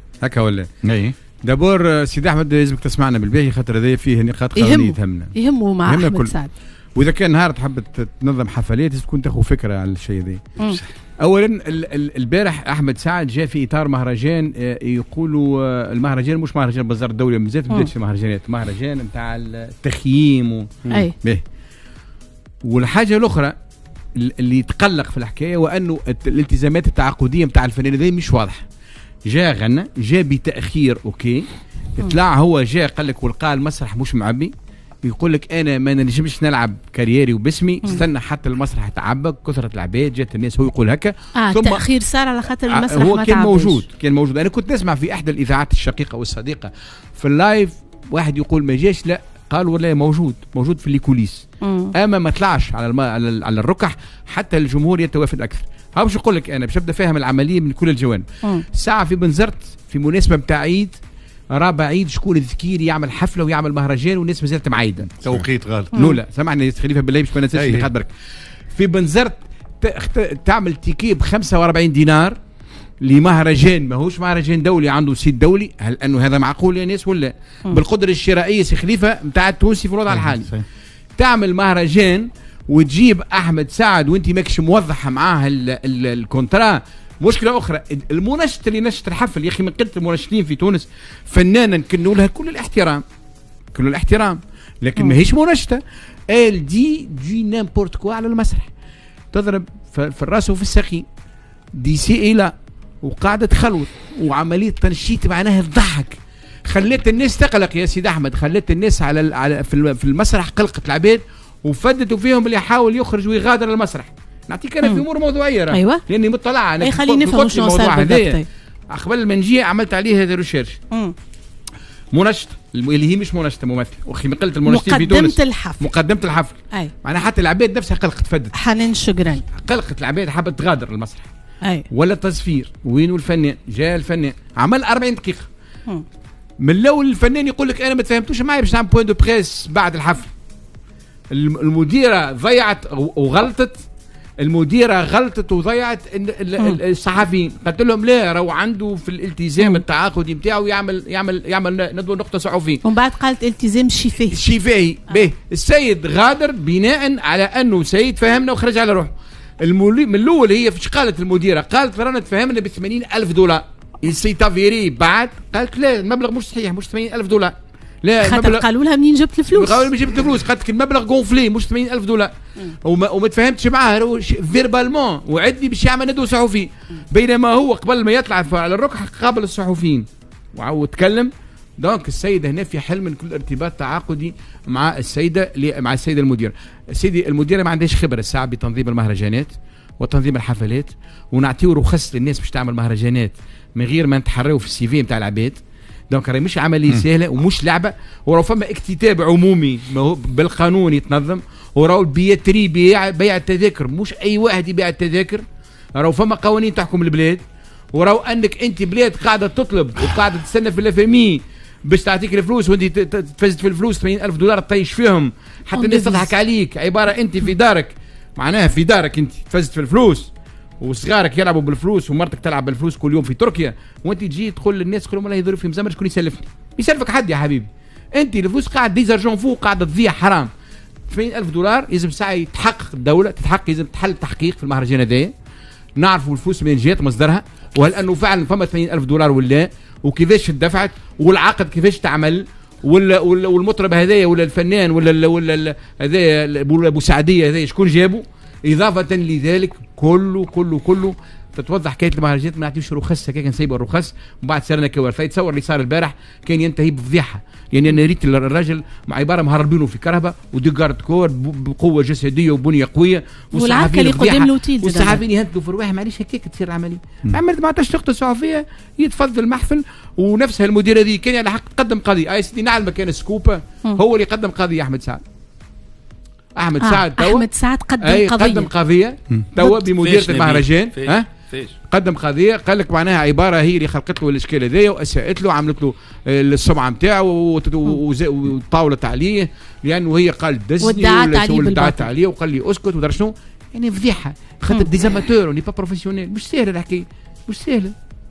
هكا ولا أي دابور سيدي أحمد لازمك تسمعنا بالباهي خاطر هذايا فيه نقاط قانونيه يهمه. تهمنا يهمه مع يهمنا أحمد كل. سعد وإذا كان نهار تحب تنظم حفلات لازم تكون تاخذ فكرة على الشيء ذا مم. اولا ال- ال- البارح أحمد سعد جاء في إطار مهرجان يقولوا المهرجان مش مهرجان بازار الدولي بالذات ما. بداتش مهرجانات مهرجان نتاع التخييم و... أي والحاجة الأخرى ال- اللي يتقلق في الحكاية وانه الت- الالتزامات التعاقدية نتاع الفنان ذي مش واضحة. جاء غنى جاء بتأخير أوكي؟ طلع هو جاء قال لك ولقى المسرح مش معبي يقول لك أنا ما نجمش نلعب كاريري وباسمي استنى حتى المسرح تعبى كثرة العباد جات الناس هو يقول هكا. آه ثم- التأخير صار على خاطر ع- المسرح هو ما كان تعبش. موجود كان موجود. أنا كنت نسمع في إحدى الإذاعات الشقيقة والصديقة. في اللايف واحد يقول ما جاش لا قال والله موجود موجود في الكوليس. أما ما طلعش على الم... على, ال- على الركح حتى الجمهور يتوافد أكثر. ها باش نقول لك أنا باش ابدا فاهم العملية من كل الجوانب. ساعة في بنزرت في مناسبة بتاع عيد راه بعيد شكون الذكير يعمل حفلة ويعمل مهرجان والناس ما زالت معايدة. توقيت غلط لا لا سامحني خليفة بالله باش ما ننساش أي. اللي خد بالك في بنزرت تعمل تيكي ب 45 دينار. لمهرجان ماهوش مهرجان دولي عنده سيت دولي. هل أنه هذا معقول يا ناس ولا؟ بالقدره الشرائية سي خليفة نتاع التونسي في الوضع الحالي. تعمل مهرجان وتجيب أحمد سعد وأنت ماكش موضحه معاه ال- ال- الكونترا. مشكلة أخرى المنشط اللي نشط الحفل يا أخي من قلة المنشطين في تونس فنانا نكنوا لها كل الاحترام كل الاحترام لكن ماهيش منشطة. ال دي دي نامبورت كوا على المسرح. تضرب في الرأس وفي الساقين. دي سي إلى وقاعدة تخلوط وعملية تنشيط معناها تضحك خليت الناس تقلق يا سيدي أحمد خليت الناس على على في الم- في المسرح قلقت العباد وفدتوا فيهم اللي يحاول يخرج ويغادر المسرح. نعطيك أنا في. أمور موضوعية راه. أيوة. لأني مطلع أنا في- خليني نفهم شنو صار. بالضبط قبل ما نجي عملت عليه هذا ريشيرش. منشط اللي هي مش منشطه ممثل واخي من قلة المنشطين في تونس. مقدمة الحفل. مقدمة الحفل. أي. معناها حتى العباد نفسها قلقت فدت حنان شقران قلقت العباد حابة تغادر المسرح. أي. ولا تصفير وينو الفنان؟ جاء الفنان. عمل 40 دقيقة. مم. من الأول الفنان يقول لك أنا ما تفهمتوش معايا باش نعمل بوين دو بريس بعد الحفل. الم- المديرة ضيعت وغلطت. المديرة غلطت وضيعت ال- ال- ال- الصحفيين. قلت لهم لا راهو عنده في الالتزام التعاقدي نتاعو يعمل يعمل يعمل ندوه نقطة صحفيين ومن بعد قالت التزام شفاهي. الشفاهي به. السيد غادر بناء على أنه سيد فهمنا وخرج على روحه. المولي من الأول هي فيش قالت المديرة قالت رانا تفهمنا ب 80 ألف دولار. سي تافيري بعد قالت لا المبلغ مش صحيح مش 80 ألف دولار. لا خاطر قالوا لها منين جبت الفلوس؟ قالوا لي جبت الفلوس؟ قالت لك المبلغ غونفلي مش 80 ألف دولار. وما, وما تفهمتش معاه فيربالمون وعد لي باش يعمل ندوه صحفي. بينما هو قبل ما يطلع على الركح قابل الصحفيين. وعاود تكلم. دونك السيدة هنا في حل من كل ارتباط تعاقدي مع السيدة اللي- مع السيدة المديرة السيدة المديرة ما عندهاش خبرة الساعة بتنظيم المهرجانات وتنظيم الحفلات ونعطيو رخص للناس باش تعمل مهرجانات من غير ما نتحروا في السي في نتاع العباد. دونك راهي مش عملية سهلة ومش لعبة وراه فما اكتتاب عمومي ما هو بالقانون يتنظم وراه البياتري بيع بيع التذاكر. مش أي واحد يبيع التذاكر راهو فما قوانين تحكم البلاد وراو أنك أنت بلاد قاعدة تطلب وقاعدة تستنى في الأفامي باش تعطيك الفلوس وانت تفزت في الفلوس 80 ألف دولار تطيش فيهم حتى الناس. تضحك عليك. عبارة أنت في دارك. معناها في دارك انت تفزت في الفلوس. وصغارك يلعبوا بالفلوس ومرتك تلعب بالفلوس كل يوم في تركيا. وانت تجي تقول للناس تقول لهم والله يضرب في مزمر شكون يسلفني؟ يسلفك حد يا حبيبي. انت الفلوس قاعد ديزارجون فوق قاعدة تضيع حرام. 80 ألف دولار لازم ساعه يتحقق الدولة تتحقق لازم تحل تحقيق في المهرجان هذايا. نعرفوا الفلوس منين جات مصدرها. وهل انه فعلا فما 80 ألف دولار ولا وكيفاش دفعت والعقد كيفاش تعمل ولا والمطرب هذايا ولا الفنان ولا ولا هذايا ابو سعديه هذايا شكون جابه إضافة لذلك كله كله كله تتوضح حكايه المهرجانات ما نعطيوش رخص هكاك نسيبوا الرخص ومن بعد سرنا كوار فيتصور اللي صار البارح كان ينتهي بفضيحة يعني أنا ريت الراجل مع عبارة مهربينه في كرهبه ودي جارد كور بقوة جسدية وبنية قوية والعركة اللي. قدام الأوتيل زاد. والصحفيين يهدوا في رواح معليش هكاك تصير العملية عملت ما عطاش نقطه صحفيه يتفضل المحفل ونفسها المديرة ذي كان على حق تقدم قضية أي سيدي نعلم كان سكوبة هو اللي قدم قضية أحمد سعد أحمد آه. سعد توا أحمد سعد قدم قضية قدم قضية توا بمديرة؟ المهرجان؟ ها فيش. قدم قضيه قال لك معناها عبارة هي اللي خلقت له الاشكال هذايا وأساءت له عملت له آه، السمعة نتاعو وطاولت عليه. لأنه هي قال دزني وادعت ولا- عليه وقال لي أسكت ودار شنو. يعني فضيحة. خاطر ديزاماتور وني با بروفيسيونيل. مش سهله الحكاية مش سهله